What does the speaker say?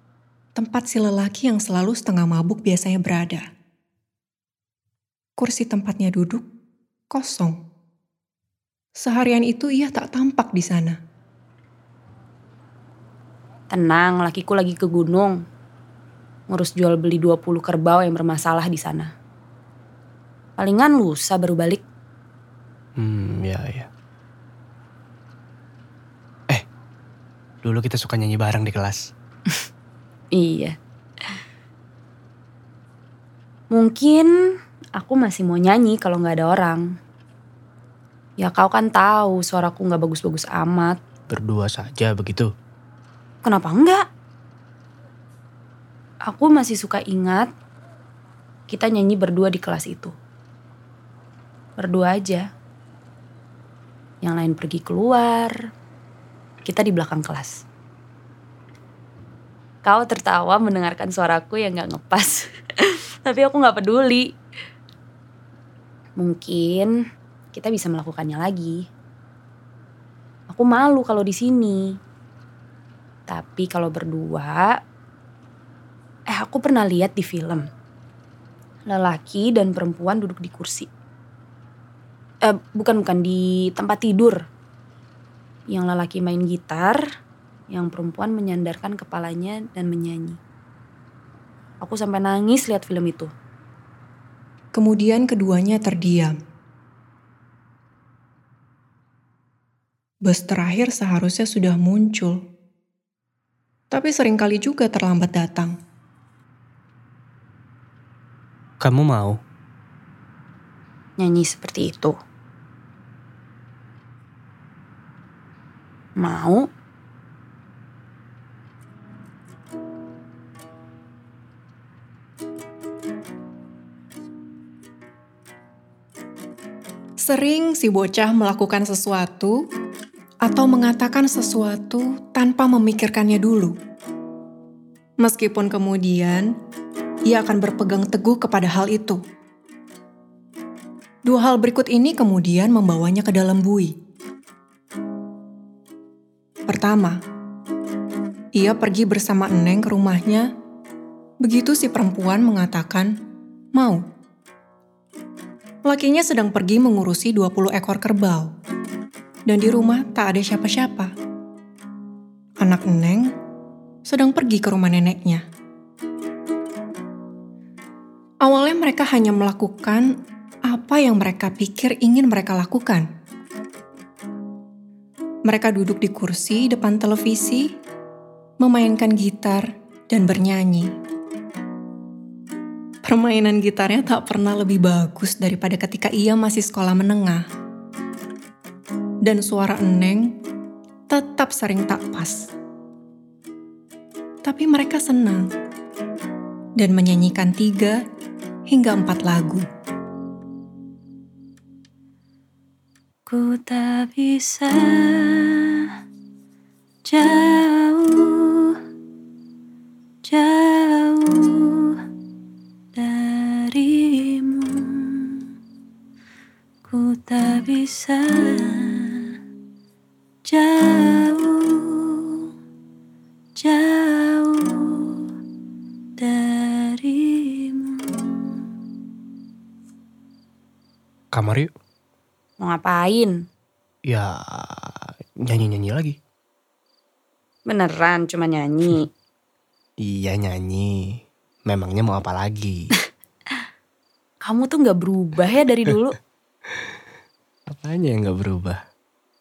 tempat si lelaki yang selalu setengah mabuk biasanya berada. Kursi tempatnya duduk kosong. Seharian itu ia tak tampak di sana. Tenang, lakiku lagi ke gunung. Ngurus jual beli 20 kerbau yang bermasalah di sana. Palingan lusa baru balik. Hmm, ya ya. Eh, dulu kita suka nyanyi bareng di kelas. Iya. Mungkin aku masih mau nyanyi kalau nggak ada orang. Ya kau kan tahu suaraku nggak bagus-bagus amat. Berdua saja begitu. Kenapa enggak? Aku masih suka ingat kita nyanyi berdua di kelas itu. Berdua aja. Yang lain pergi keluar, kita di belakang kelas. Kau tertawa mendengarkan suaraku yang gak ngepas. Tapi aku gak peduli. Mungkin kita bisa melakukannya lagi. Aku malu kalau di sini. Tapi kalau berdua, eh aku pernah lihat di film. Lelaki dan perempuan duduk di kursi. Eh bukan bukan di tempat tidur. Yang lelaki main gitar, yang perempuan menyandarkan kepalanya dan menyanyi. Aku sampai nangis lihat film itu. Kemudian keduanya terdiam. Bus terakhir seharusnya sudah muncul. Tapi sering kali juga terlambat datang. Kamu mau? Nyanyi seperti itu. Mau? Sering si bocah melakukan sesuatu atau mengatakan sesuatu tanpa memikirkannya dulu. Meskipun kemudian ia akan berpegang teguh kepada hal itu. Dua hal berikut ini kemudian membawanya ke dalam bui. Pertama, ia pergi bersama Eneng ke rumahnya. Begitu si perempuan mengatakan, mau. Lakinya sedang pergi mengurusi 20 ekor kerbau dan di rumah tak ada siapa-siapa. Anak Neng sedang pergi ke rumah neneknya. Awalnya mereka hanya melakukan apa yang mereka pikir ingin mereka lakukan. Mereka duduk di kursi depan televisi, memainkan gitar, dan bernyanyi. Permainan gitarnya tak pernah lebih bagus daripada ketika ia masih sekolah menengah dan suara Eneng tetap sering tak pas. Tapi mereka senang dan menyanyikan tiga hingga empat lagu. Ku tak bisa jauh, jauh darimu. Ku tak bisa Mau ngapain? Ya, nyanyi-nyanyi lagi. Beneran cuma nyanyi. Iya nyanyi. Memangnya mau apa lagi? Kamu tuh nggak berubah ya dari dulu. Apanya yang gak berubah?